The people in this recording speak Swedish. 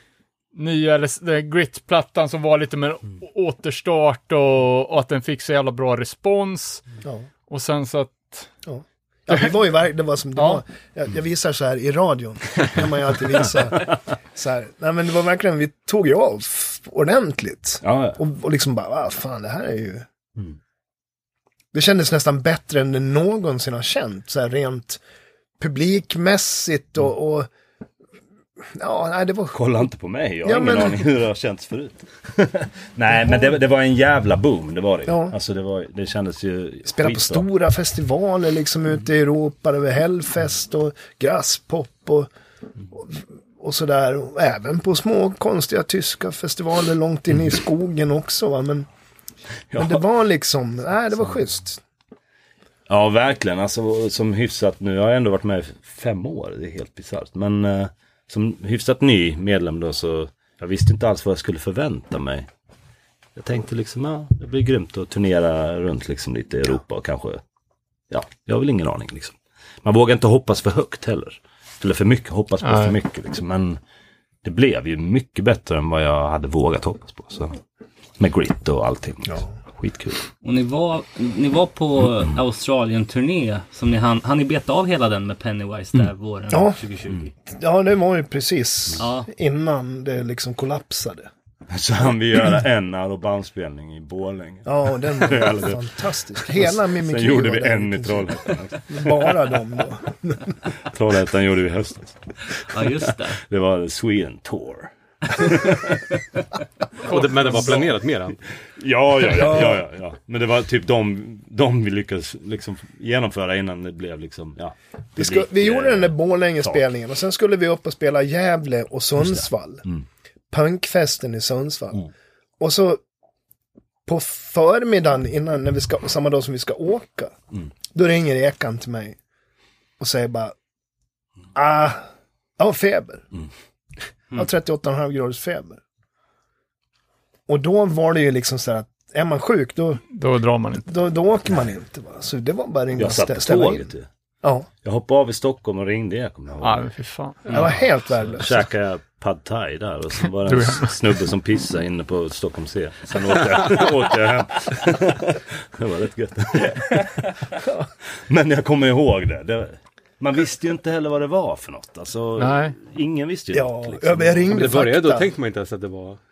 Nya, eller s- den här Grit-plattan som var lite mer Mm. å- återstart och, och att den fick så jävla bra respons. ja. Och sen så att... Ja, det var ju verkligen, det var som det Ja. var. Jag, jag visar så här i radion, kan man ju alltid visa. Så här. Nej men det var verkligen, vi tog ju av f- ordentligt. Ja, Och, och liksom bara, ah, fan det här är ju... Det kändes nästan bättre än det någonsin har känt, så här rent publikmässigt och... och ja, nej det var skönt. kolla inte på mig, jag har Ja, ingen men- aning hur det har känts förut. Nej, men det, det var en jävla boom, det var det ju. Ja. Alltså det, var, det kändes ju Spela på skitbra. stora festivaler liksom ute i Europa, det var Hellfest och Grasspop och, och, och sådär. Och även på små konstiga tyska festivaler långt in i skogen också. Va? Men, men det var liksom, nej det var schysst. Ja, verkligen. Alltså, som hyfsat nu, jag har ändå varit med i fem år, det är helt bisarrt. Men eh, som hyfsat ny medlem då så, jag visste inte alls vad jag skulle förvänta mig. Jag tänkte liksom, ja, det blir grymt att turnera runt liksom lite i Europa och kanske, ja, jag har väl ingen aning liksom. Man vågar inte hoppas för högt heller. Eller för mycket, hoppas på för mycket liksom. Men det blev ju mycket bättre än vad jag hade vågat hoppas på. Så. Med grit och allting. Liksom. Skitkul. Och ni var, ni var på Australien-turné som ni hann, hann ni beta av hela den med Pennywise där våren Ja. 2020? Ja, det var ju precis Ja. innan det liksom kollapsade. Så han vill göra en arrowbandspelning i Borlänge. Ja, och den Jävlar, var det- fantastisk. Hela Mimikyu. Sen gjorde var vi där. en i Trollhättan. också. Bara dem då. Trollhättan gjorde vi i höstas. Ja, just det. Det var Sweden Tour. Och det, men det var planerat mer än. Ja, ja, ja, ja, ja, ja. Men det var typ de, de vi lyckades liksom genomföra innan det blev liksom, ja. Vi, sku, eh, vi gjorde den där Borlänge-spelningen och sen skulle vi upp och spela Gävle och Sundsvall. Mm. Punkfesten i Sundsvall. Och så på förmiddagen innan, när vi ska, samma dag som vi ska åka, Mm. då ringer Ekan till mig och säger bara, ah, jag har feber. Mm. Jag har 38,5 graders feber. Och då var det ju liksom så här att, är man sjuk då, Då drar man inte. då, då åker man inte. Va? Så det var bara att ringa Jag och satt stä- på ställa in. tåget ju. Ja, Jag hoppade av i Stockholm och ringde, jag kommer ihåg. Ja, men fy fan. det var Mm. helt värdelöst. käkade jag pad thai där och sen var det Du en ja. snubbe som pissade inne på Stockholm C. Sen åkte jag, åkte jag hem. Det var rätt gött. Men jag kommer ihåg det. det. Man visste ju inte heller vad det var för något. Alltså, Nej. Ingen visste ju Ja, något. liksom. ja, men jag Men ringde Typ, liksom. det började, då fakta. tänkte man inte ens att det var